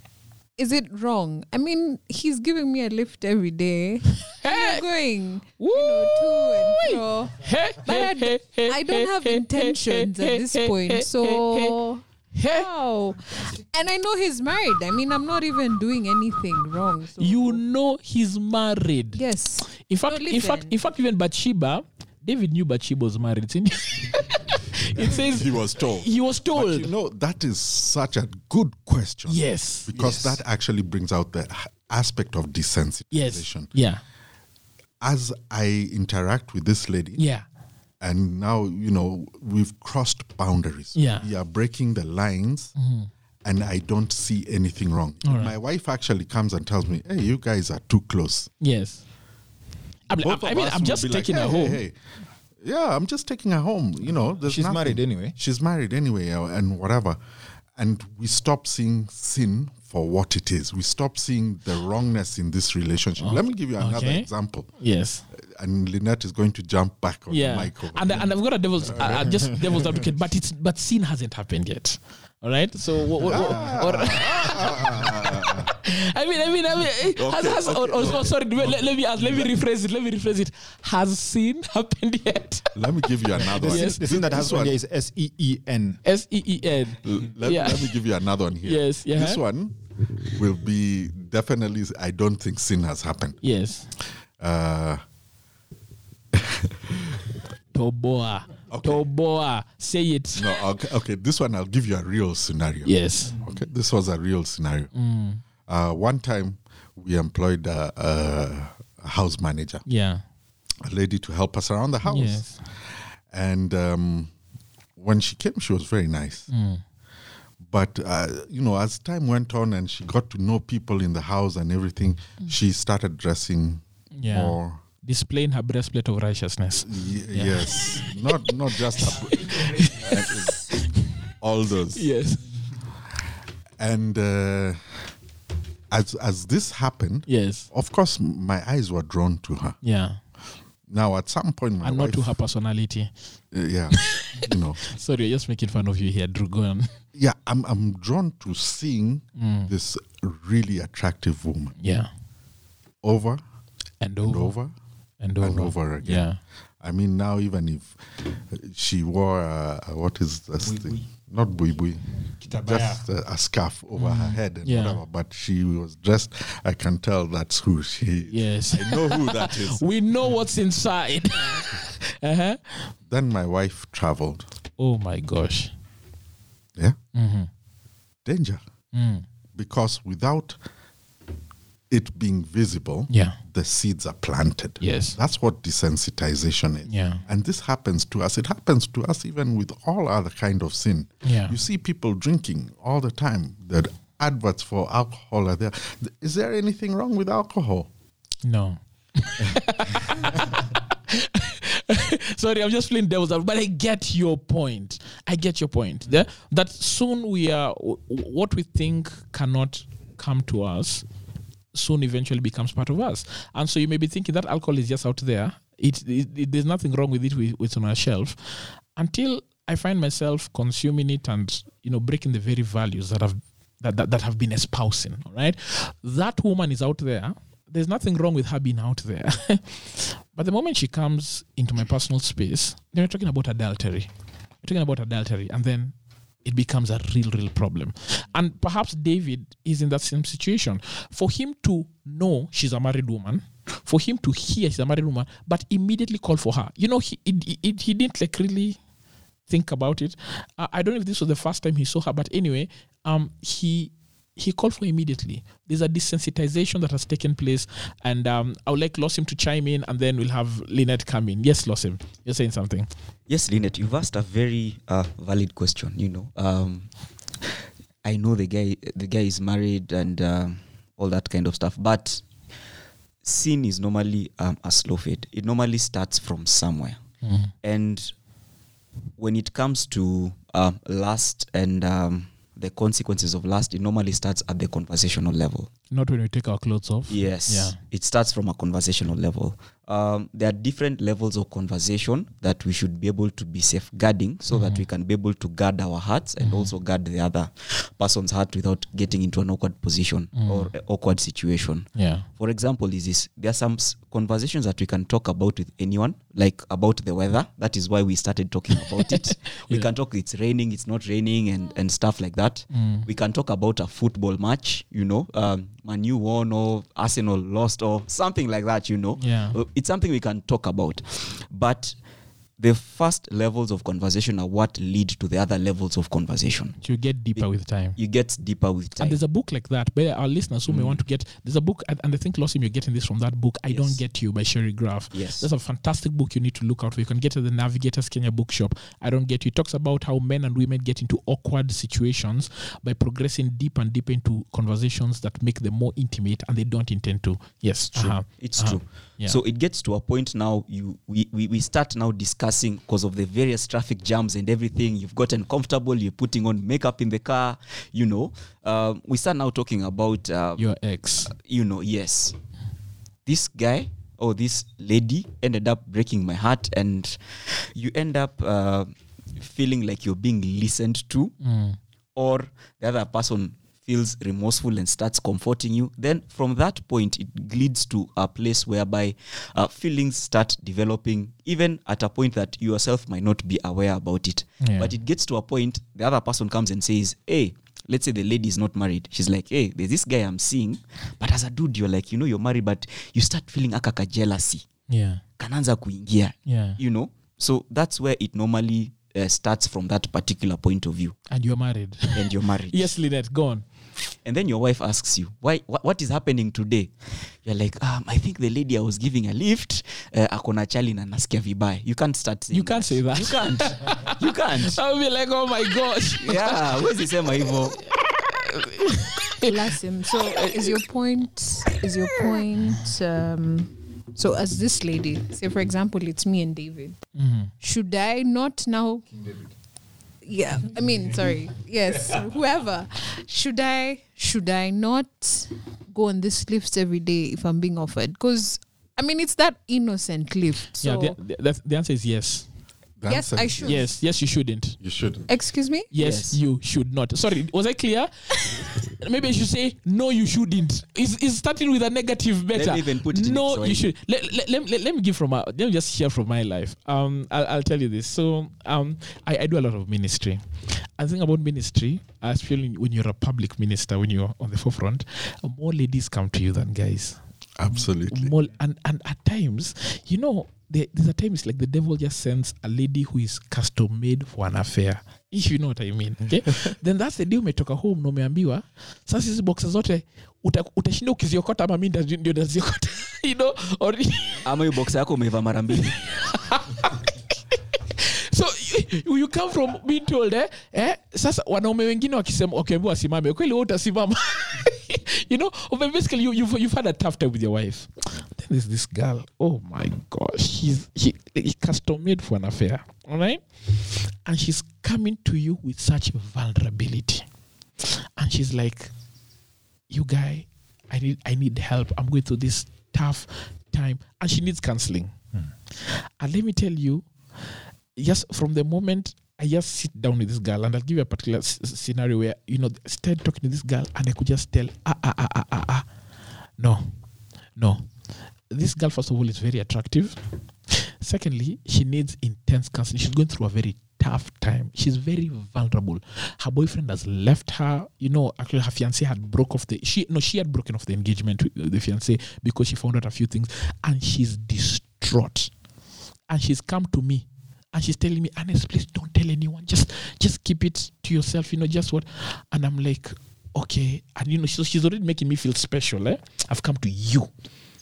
Is it wrong? I mean, he's giving me a lift every day. Hey! I'm going Woo! to and fro. Hey, But I, d- I don't have intentions at this point. So, how? And I know he's married. I mean, I'm not even doing anything wrong. So you know he's married. Yes. In fact, Mm-hmm. No, in fact, listen. in fact, even Bathsheba, David knew Bathsheba was married. It's in- it says He was told. he was told. But you know, that is such a good question. yes. Because yes. that actually brings out the h- aspect of desensitization. Yes. Yeah. As I interact with this lady, Yeah. and now, you know, we've crossed boundaries. Yeah. Mm-hmm. We are breaking the lines. And I don't see anything wrong. My wife actually comes and tells me, "Hey, you guys are too close." Yes. I'm, Both I'm- I of mean, us I'm will just be like, taking her "Hey, hey, home. hey." yeah, I'm just taking her home. You know, there's She's nothing. married anyway. She's married anyway, uh, and whatever. And we stop seeing sin for what it is. We stop seeing the wrongness in this relationship. Let me give you another okay. example. Yes. And Lynette is going to jump back on yeah. the mic. over And there. and I've got a devil's uh, just devil's advocate, but it's but sin hasn't happened yet. All right. So what, what, what, Ah. I mean, I mean, I mean, eh, has, has, or, or, or, sorry, wait, let, let me ask, let me rephrase it, let me rephrase it. Has sin happened yet? Let me give you another one. Yes. The thing that This has one one- here is S E E N. S E E N. Let, Yeah. let me give you another one here. Yes, yeah. This one will be definitely, I don't think sin has happened. Yes. Uh, Toboa. Toboa. Say it. no, okay, okay, this one I'll give you a real scenario. Yes. Okay, this was a real scenario. Uh, one time we employed a, a- a house manager, Yeah. a lady to help us around the house. Yes. And um, when she came, she was very nice. Mm. But, uh, you know, as time went on and she got to know people in the house and everything, she started dressing Yeah. more. Displaying her breastplate of righteousness. Y- Yes, not not just a- all those. Yes. And uh, as as this happened, Yes. of course, my eyes were drawn to her. Yeah. Now, at some point, my and wife, not to her personality. uh, yeah, you know, Sorry, we're just making fun of you here, Drew. Go on. yeah, I'm I'm drawn to seeing Mm. this really attractive woman Yeah. over And and over. over. And over. and over again. I mean, now even if she wore uh, what is this thing? Not bui bui, just a, a scarf over her head and Mm. Yeah. whatever. But she was dressed. I can tell that's who she. is. Yeah. Yes. I know who that is. we know what's inside. uh-huh. then my wife traveled. Oh my gosh. Yeah. Mm-hmm. Danger. Hmm. Because without it being visible, Yeah. the seeds are planted. Yes. That's what desensitization is. Yeah. And this happens to us. It happens to us even with all other kind of sin. Yeah. You see people drinking all the time. The adverts for alcohol are there. Th- Is there anything wrong with alcohol? No. Sorry, I'm just playing devil's advocate, but I get your point. I get your point. Yeah? That soon we are w- w- what we think cannot come to us soon eventually becomes part of us. And so you may be thinking that alcohol is just out there. It, it, it- there's nothing wrong with it. We, it's on our shelf until I find myself consuming it and you know breaking the very values that have that, that, that have been espousing. All right, that woman is out there. There's nothing wrong with her being out there. but the moment she comes into my personal space, then we're talking about adultery. We're talking about adultery, and then it becomes a real, real problem. And perhaps David is in that same situation. For him to know she's a married woman, for him to hear she's a married woman, but immediately call for her. You know, he it, it, he didn't like really think about it. I I don't know if this was the first time he saw her, but anyway, um, he he called for immediately. There's a desensitization that has taken place, and um, I would like Lossim to chime in, and then we'll have Lynette come in. Yes, Lossim, you're saying something. Yes, Lynette, you've asked a very uh, valid question. You know, um, I know the guy, the guy is married and um, all that kind of stuff, but sin is normally um, a slow fade. It normally starts from somewhere, and when it comes to um, lust and um, the consequences of lust, it normally starts at the conversational level. Not when we take our clothes off. Yes. Yeah. It starts from a conversational level. Um, there are different levels of conversation that we should be able to be safeguarding so that we can be able to guard our hearts and also guard the other person's heart without getting into an awkward position or a awkward situation. Yeah. For example, is this there are some s- conversations that we can talk about with anyone, like about the weather. That is why we started talking about it. We can talk it's raining, it's not raining, and and stuff like that. We can talk about a football match, you know, um, Man U won or Arsenal lost or something like that, you know. Yeah. Uh, It's something we can talk about, but. The first levels of conversation are what lead to the other levels of conversation. You get deeper with time. You get deeper with time. And there's a book like that where our listeners who may Mm. want to get there's a book and and I think Lossim you're getting this from that book I don't Yes. get you by Sherry Graf. Yes. That's a fantastic book you need to look out for. You can get it at the Navigators Kenya bookshop. I don't get you. It talks about how men and women get into awkward situations by progressing deep and deep into conversations that make them more intimate and they don't intend to. Yes. It's true. uh-huh. It's Uh-huh. true. Yeah. So it gets to a point now you we, we, we start now discussing cussing because of the various traffic jams and everything. You've gotten comfortable. You're putting on makeup in the car. You know, um, we start now talking about uh, Your ex. you know, yes, this guy or this lady ended up breaking my heart, and you end up uh, feeling like you're being listened to, or the other person feels remorseful and starts comforting you. Then from that point, it leads to a place whereby uh, feelings start developing, even at a point that you yourself might not be aware about it. Yeah. But it gets to a point, the other person comes and says, Hey, let's say the lady is not married she's like hey there's this guy i'm seeing but as a dude you're like you know you're married but you start feeling akaka jealousy Yeah. kanaanza kuingia Yeah. you know so that's where it normally uh, starts from that particular point of view and you're married. and you're married yes, Lynette, go on. and then your wife asks you why wha- what is happening today you're like um, i think the lady i was giving a lift uh, akona chali na nasikia vibaya you can't start saying You can't say that. you can't you can't I'll be like, oh my gosh. yeah huwezi sema hivyo Bless him. So uh, is your point? Is your point? Um, so as this lady, say for example, it's me and David. Mm-hmm. Should I not now? Yeah, I Mm-hmm. mean, sorry. Yes, whoever. Should I? Should I not go on this lift every day if I'm being offered? Because I mean, it's that innocent lift. So yeah, the, the, that's- the answer is yes. The Yes, answer I is should. Yes, yes, you shouldn't. You shouldn't. excuse me. Yes, Yes. you should not. Sorry, was I clear? Maybe I should say no, you shouldn't. Is is starting with a negative better? me even put it in no, Kiswahili. you should. Let, let, let, let, let me give from a, let me just share from my life. Um, I'll, I'll tell you this. So, um, I, I do a lot of ministry. I think about ministry, especially when you're a public minister, when you're on the forefront, more ladies come to you than guys. Absolutely. Mol- and, and at times, you know, there, there's a time it's like the devil just sends a lady who is custom made for an affair. If you know what I mean. Okay? then that's the day umetoka home na umeambiwa sasa hizi boxes zote uta, utashinda ukiziokota ama mi ndazi- ndio naziokota you know or ama hiyo box yako umeiva mara mbili so you, you come from being told eh, eh sasa wanaume wengine wakisema wakiambiwa wasimame kweli wewe utasimama you know but basically you, you've, you've had a tough time with your wife then there's this girl oh my gosh she's she, she custom made for an affair all right and she's coming to you with such vulnerability and she's like you guy i need i need help i'm going through this tough time and she needs counseling and let me tell you just from the moment I just sit down with this girl, and I'll give you a particular s- s- scenario where you know I started talking to this girl, and I could just tell, ah, ah, ah, ah, ah, ah, no, no. This girl, first of all, is very attractive. Secondly, she needs intense counseling. She's going through a very tough time. She's very vulnerable. Her boyfriend has left her. You know, actually, her fiance had broke off the she no she had broken off the engagement with the fiance because she found out a few things, and she's distraught and she's come to me and she's telling me Anes, please don't tell anyone just just keep it to yourself you know just what and i'm like okay and you know so she's already making me feel special eh? i've come to you